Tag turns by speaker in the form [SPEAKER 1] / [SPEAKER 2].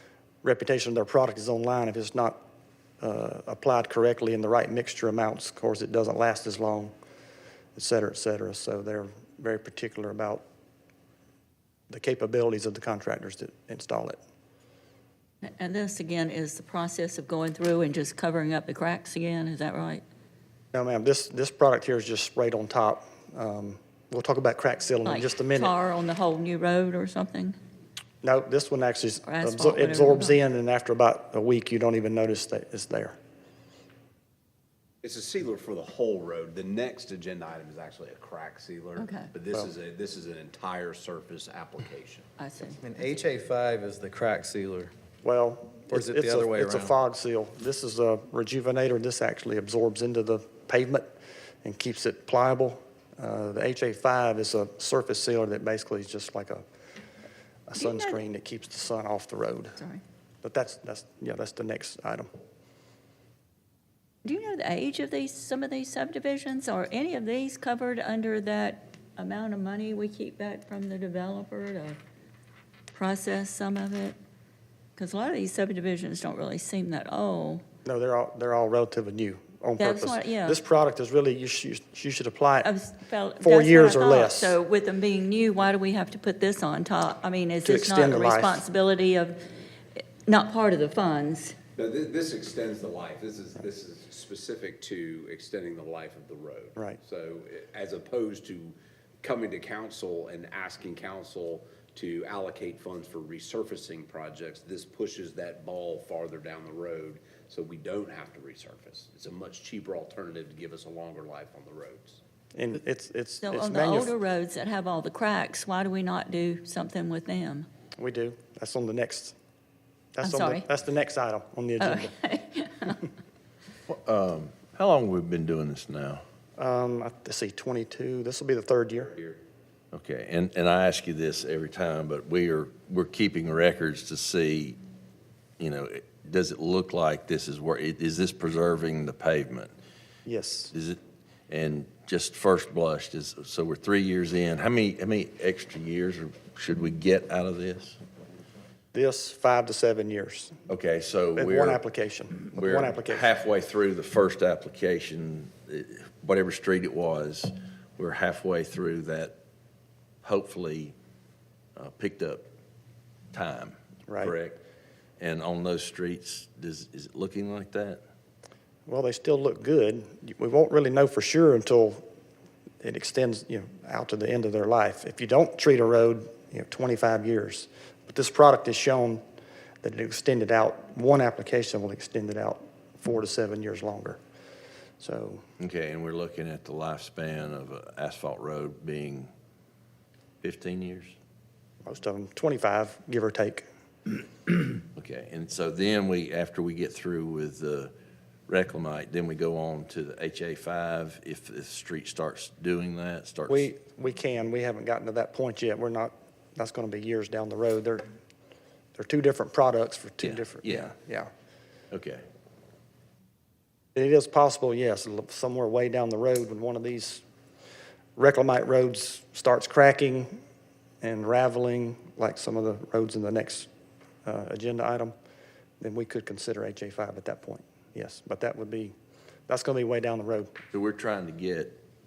[SPEAKER 1] reputation of their product is online. If it's not, uh, applied correctly in the right mixture amounts, of course, it doesn't last as long, et cetera, et cetera. So they're very particular about the capabilities of the contractors that install it.
[SPEAKER 2] And this, again, is the process of going through and just covering up the cracks again, is that right?
[SPEAKER 1] No, ma'am, this, this product here is just sprayed on top. Um, we'll talk about crack sealing in just a minute.
[SPEAKER 2] Like tar on the whole new road or something?
[SPEAKER 1] No, this one actually s-
[SPEAKER 2] Or asphalt,
[SPEAKER 1] absor-
[SPEAKER 2] whatever.
[SPEAKER 1] absorbs in, and after about a week, you don't even notice that it's there.
[SPEAKER 3] It's a sealer for the whole road. The next agenda item is actually a crack sealer.
[SPEAKER 2] Okay.
[SPEAKER 3] But this is a, this is an entire surface application.
[SPEAKER 2] I see.
[SPEAKER 4] And HA five is the crack sealer.
[SPEAKER 1] Well,
[SPEAKER 4] Or
[SPEAKER 1] it's-
[SPEAKER 4] is it the
[SPEAKER 1] it's a-
[SPEAKER 4] other way
[SPEAKER 1] It's a
[SPEAKER 4] around?
[SPEAKER 1] fog seal. This is a rejuvenator. This actually absorbs into the pavement and keeps it pliable. Uh, The HA5 is a surface sealer that basically is just like a a
[SPEAKER 2] Do you know-
[SPEAKER 1] sunscreen that keeps the sun off the road.
[SPEAKER 2] Sorry.
[SPEAKER 1] But that's, that's, yeah, that's the next item.
[SPEAKER 2] Do you know the age of these, some of these subdivisions? Are any of these covered under that amount of money we keep back from the developer to process some of it? Because a lot of these subdivisions don't really seem that old.
[SPEAKER 1] No, they're all, they're all relatively new on
[SPEAKER 2] That's
[SPEAKER 1] purpose.
[SPEAKER 2] what- yeah.
[SPEAKER 1] This product is really, you should, you should apply
[SPEAKER 2] I
[SPEAKER 1] it
[SPEAKER 2] was- felt-
[SPEAKER 1] Four
[SPEAKER 2] that's what I
[SPEAKER 1] years or
[SPEAKER 2] thought.
[SPEAKER 1] less.
[SPEAKER 2] So with them being new, why do we have to put this on top? I mean, is
[SPEAKER 1] To
[SPEAKER 2] this not
[SPEAKER 1] extend
[SPEAKER 2] a
[SPEAKER 1] the life.
[SPEAKER 2] responsibility of, not part of the funds?
[SPEAKER 3] No, this, this extends the life. This is, this is specific to extending the life of the road.
[SPEAKER 1] Right.
[SPEAKER 3] So eh, as opposed to coming to council and asking council to allocate funds for resurfacing projects, this pushes that ball farther down the road so we don't have to resurface. It's a much cheaper alternative to give us a longer life on the roads.
[SPEAKER 1] And it's, it's,
[SPEAKER 2] So
[SPEAKER 1] it's
[SPEAKER 2] on the older
[SPEAKER 1] manu,
[SPEAKER 2] roads that have all the cracks, why do we not do something with them?
[SPEAKER 1] we do, that's on the next, that's on
[SPEAKER 2] I'm
[SPEAKER 1] the,
[SPEAKER 2] sorry. Oh.
[SPEAKER 1] that's the next item on the agenda.
[SPEAKER 5] How long we've been doing this now?
[SPEAKER 1] Um, I- let's see, twenty-two, this will be the third year.
[SPEAKER 5] Okay, and, and I ask you this every time, but we are, we're keeping records to see, you know, it- does it look like this is where, i- is this preserving the pavement?
[SPEAKER 1] Yes,
[SPEAKER 5] Is it, and just first blush, is, so we're three years in, how many, how many extra years are- should we get out of this?
[SPEAKER 1] this, five to seven years,
[SPEAKER 5] Okay, so
[SPEAKER 1] with
[SPEAKER 5] we're.
[SPEAKER 1] one application, with one
[SPEAKER 5] We're
[SPEAKER 1] application.
[SPEAKER 5] halfway through the first application, eh, whatever street it was, we're halfway through that hopefully uh, picked up time,
[SPEAKER 1] Right.
[SPEAKER 5] correct? And on those streets, does, is it looking like that?
[SPEAKER 1] Well, they still look good. We won't really know for sure until it extends, you know, out to the end of their life. If you don't treat a road, you know, twenty-five years. But this product has shown that it extended out, one application will extend it out four to seven years longer. So,
[SPEAKER 5] Okay, and we're looking at the lifespan of an asphalt road being 15 years?
[SPEAKER 1] most of them, twenty-five, give or take.
[SPEAKER 5] Okay, and so then we, after we get through with the reclamite, then we go on to the HA five, if the street starts doing that, starts.
[SPEAKER 1] We, we can, we haven't gotten to that point yet. We're not, that's going to be years down the road. They're, they're two different products for two
[SPEAKER 5] Yeah,
[SPEAKER 1] different.
[SPEAKER 5] yeah.
[SPEAKER 1] Yeah.
[SPEAKER 5] Okay,
[SPEAKER 1] It is possible, yes, l- somewhere way down the road when one of these reclamite roads starts cracking and raveling, like some of the roads in the next uh, agenda item, then we could consider HA5 at that point, yes. But that would be, that's going to be way down the road
[SPEAKER 5] so we're trying to get